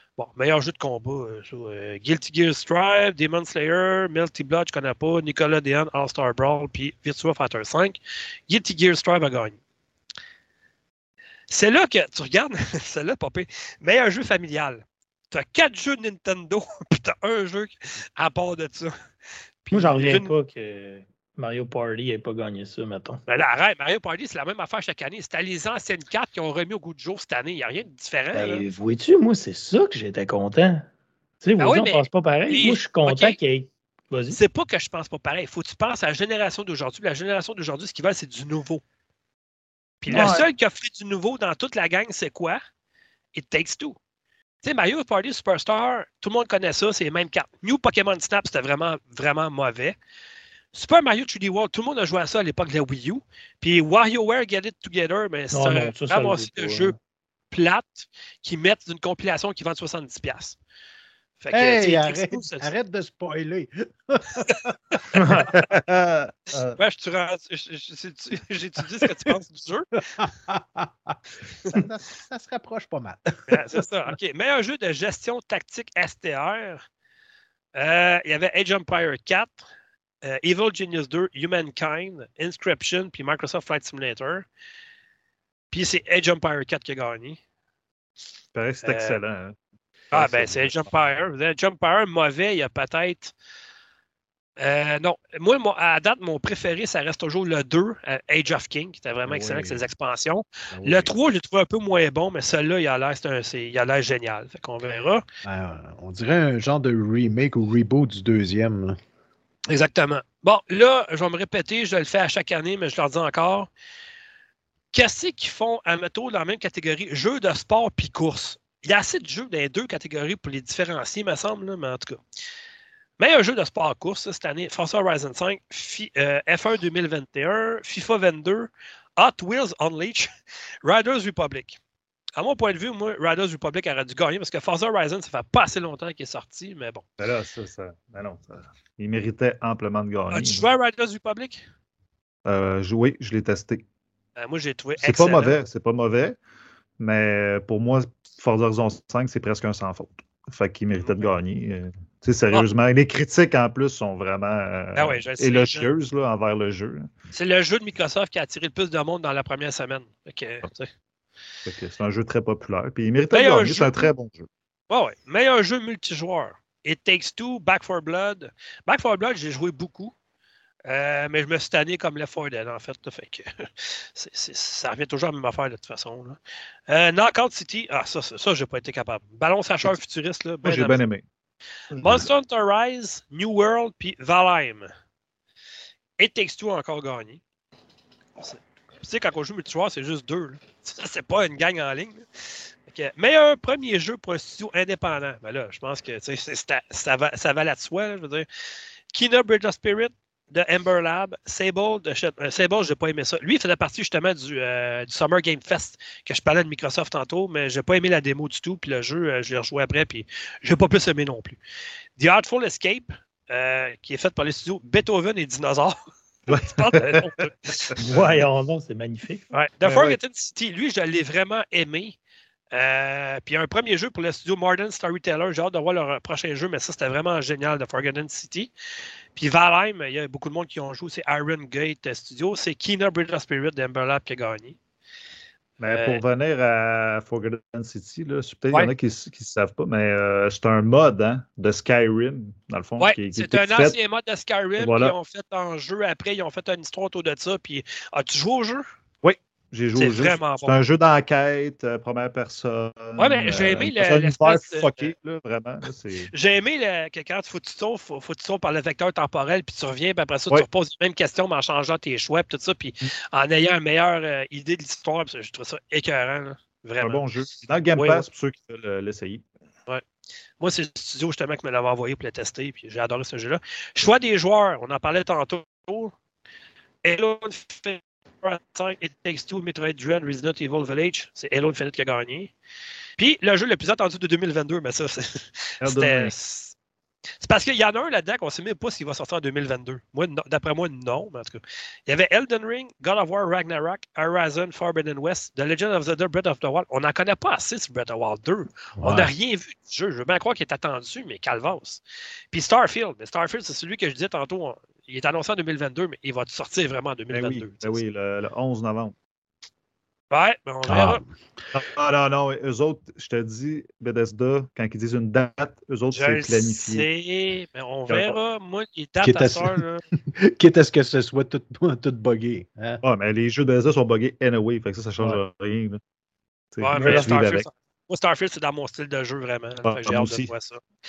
Bon, meilleur jeu de combat. euh, euh, Guilty Gear Strive, Demon Slayer, Melty Blood, je connais pas, Nicolas Dehan, All-Star Brawl, puis Virtua Fighter 5. Guilty Gear Strive a gagné. C'est là que tu regardes, c'est là, papé. Meilleur jeu familial. Tu as quatre jeux de Nintendo, puis tu as un jeu à part de ça. Puis Moi, j'en reviens une- pas que Mario Party n'ait pas gagné ça, mettons. Ben là, arrête, Mario Party, c'est la même affaire chaque année. C'était les anciennes cartes qui ont remis au goût du jour cette année. Il n'y a rien de différent. Ben, vois-tu, moi, c'est ça que j'étais content. Tu sais, Ah vos oui, mais- pensent pas pareil. Moi, je suis content ok. qu'il y ait. Vas-y. C'est pas que je pense pas pareil. Il faut que tu penses à la génération d'aujourd'hui. La génération d'aujourd'hui, ce qu'ils veulent, c'est du nouveau. Puis le seul qui a fait du nouveau dans toute la gang, c'est quoi? It Takes Two. Tu sais, Mario Party Superstar, tout le monde connaît ça, c'est les mêmes cartes. New Pokémon Snap, c'était vraiment, vraiment mauvais. Super Mario 3D World, tout le monde a joué à ça à l'époque de la Wii U. Puis WarioWare Get It Together, mais c'est Non, un ça, ça vaut de jeux hein. plates qui mettent d'une compilation qui vend 70$. Fait que, Hey, arrête, c'est- arrête de spoiler. Ouais, je te rends- je- je- je- J'ai étudié ce que tu penses du jeu. ça, ça se rapproche pas mal. Ouais, c'est ça. OK. Meilleur jeu de gestion tactique STR. Euh, il y avait Age of Empire 4, euh, Evil Genius 2, Humankind, Inscription, puis Microsoft Flight Simulator. Puis c'est Age Empire 4 qui a gagné. pareil, c'est Euh, excellent. hein. Ah, ben c'est- Age Empire. Age Empire mauvais, il y a peut-être. Euh, non, moi, mon- à date, mon préféré, ça reste toujours le 2, euh, Age of King, qui était vraiment Oui. excellent avec ses expansions. Ah Le oui. 3, je l'ai trouvé un peu moins bon, mais celui-là, il a l'air génial. Fait qu'on verra. Ah, on dirait un genre de remake ou reboot du deuxième. là. Exactement. Bon, là, je vais me répéter, je le fais à chaque année, mais je leur dis encore. Qu'est-ce qu'ils font à Meto dans la même catégorie, jeux de sport puis course? Il y a assez de jeux dans les deux catégories pour les différencier, me semble, mais en tout cas. Meilleur jeu de sport course, cette année, Forza Horizon 5, Fi- euh, F1 2021, FIFA 22, Hot Wheels Unleashed, Riders Republic. À mon point de vue, moi, Riders Republic aurait dû gagner parce que Forza Horizon, ça fait pas assez longtemps qu'il est sorti, mais bon. Ben là, ça, ça. Ben non, ça- Il méritait amplement de gagner. As-tu joué à Riders Republic? Euh, oui, je l'ai testé. Euh, moi, j'ai trouvé C'est pas mauvais, c'est pas mauvais. Mais pour moi, Forza Horizon 5, c'est presque un sans faute. Fait qu'il méritait de gagner. Euh, Tu sais, sérieusement. Les critiques en plus sont vraiment euh, Ah ouais, élogieuses là, envers le jeu. C'est le jeu de Microsoft qui a attiré le plus de monde dans la première semaine. Fait C'est un jeu très populaire. Puis il Meilleur de. C'est un très bon jeu. Ouais, ouais. Meilleur jeu multijoueur. It Takes Two, Back 4 Blood. Back 4 Blood, j'ai joué beaucoup. Euh, mais je me suis tanné comme Left 4 Dead, en fait. fait que ça revient toujours à la même affaire, de toute façon. Là. Euh, Knockout City. Ah, ça, ça, ça j'ai pas été capable. Ballon sacheur futuriste. Là, ben j'ai bien aimé. Monster Hunter Rise, New World, puis Valheim. It Takes Two a encore gagné. Tu sais, quand on joue multijoueur, c'est juste deux. là. C'est pas une gang en ligne. que, meilleur premier jeu pour un studio indépendant. Ben là, je pense que ça, va, là de soi. je veux dire. Kina Bridge of Spirit de Ember Lab, Sable de euh, Sable, j'ai pas aimé ça. Lui, il faisait partie justement du, euh, du Summer Game Fest que je parlais de Microsoft tantôt, mais j'ai pas aimé la démo du tout. Puis le jeu, euh, je l'ai rejoué après, puis j'ai pas plus aimé non plus. The Artful Escape, qui est fait par les studios Beethoven et Dinosaur. Ouais. Tu parles de nom, toi. Voyons donc, c'est magnifique. Ouais. The Ouais, Forgotten City, lui, je l'ai vraiment aimé. Euh, puis un premier jeu pour le studio Modern Storyteller. J'ai hâte de voir leur prochain jeu, mais ça, c'était vraiment génial, The Forgotten City. Puis Valheim, il y a beaucoup de monde qui ont joué. C'est Iron Gate Studio. C'est Kina Bridge of Spirit d'Ember Lab qui a gagné. Mais Euh, pour revenir à Forgotten City, peut-être qu'il Ouais. y en a qui ne savent pas, mais euh, c'est un mod hein, de Skyrim, dans le fond. Qui c'est un fait- ancien mode de Skyrim Voilà. qu'ils ont fait en jeu après. Ils ont fait une histoire autour de ça. Puis as-tu joué au jeu? J'ai joué C'est au jeu. vraiment C'est bon. un jeu d'enquête, euh, première personne. Ouais, mais j'ai aimé euh, le- c'est fucké, là, vraiment. J'ai aimé le- que quand faut que tu sauves, faut, faut que tu sauves par le vecteur temporel, puis tu reviens, puis après ça, Ouais. tu reposes les mêmes questions, mais en changeant tes choix, puis tout ça, puis en ayant une meilleure euh, idée de l'histoire. Je trouve ça écœurant, là. C'est un vraiment. bon jeu. Dans le Game Pass, pour ceux qui veulent l'essayer. Moi, c'est le studio justement qui me l'avait envoyé pour le tester, puis j'ai adoré ce jeu-là. Choix des joueurs, on en parlait tantôt. Halo Infinite 5, It Takes Two, Metroid Dread, Resident Evil Village, c'est Halo Infinite qui a gagné. Puis le jeu le plus attendu de 2022, mais ça, c'était. C'est parce qu'il y en a un là-dedans qu'on ne sait même pas s'il va sortir en 2022. Moi, non- d'après moi, non, mais en tout cas. Il y avait Elden Ring, God of War Ragnarok, Horizon Forbidden West, The Legend of Zelda Breath of the Wild. On n'en connaît pas assez sur Breath of the Wild 2. On n'a rien vu du jeu. Je veux bien croire qu'il est attendu, mais calvas. Puis Starfield. Mais Starfield, c'est celui que je disais tantôt. Il est annoncé en 2022, mais il va sortir vraiment en Ben 2022. oui, ben oui le, le 11 novembre. Ouais, ben on verra. Ah non, non, eux autres, je te dis, Bethesda, quand ils disent une date, eux autres, Je c'est planifié. sais, mais on verra. Moi, il date Quitte à à- soeur, là. Quitte à ce que ce soit tout, tout buggé. hein? Ouais, mais les jeux de Bethesda sont buggés anyway, fait que ça, ça change Ouais. rien. là. Ouais, mais là, moi, Starfield, c'est dans mon style de jeu, vraiment. que j'ai hâte de voir ça.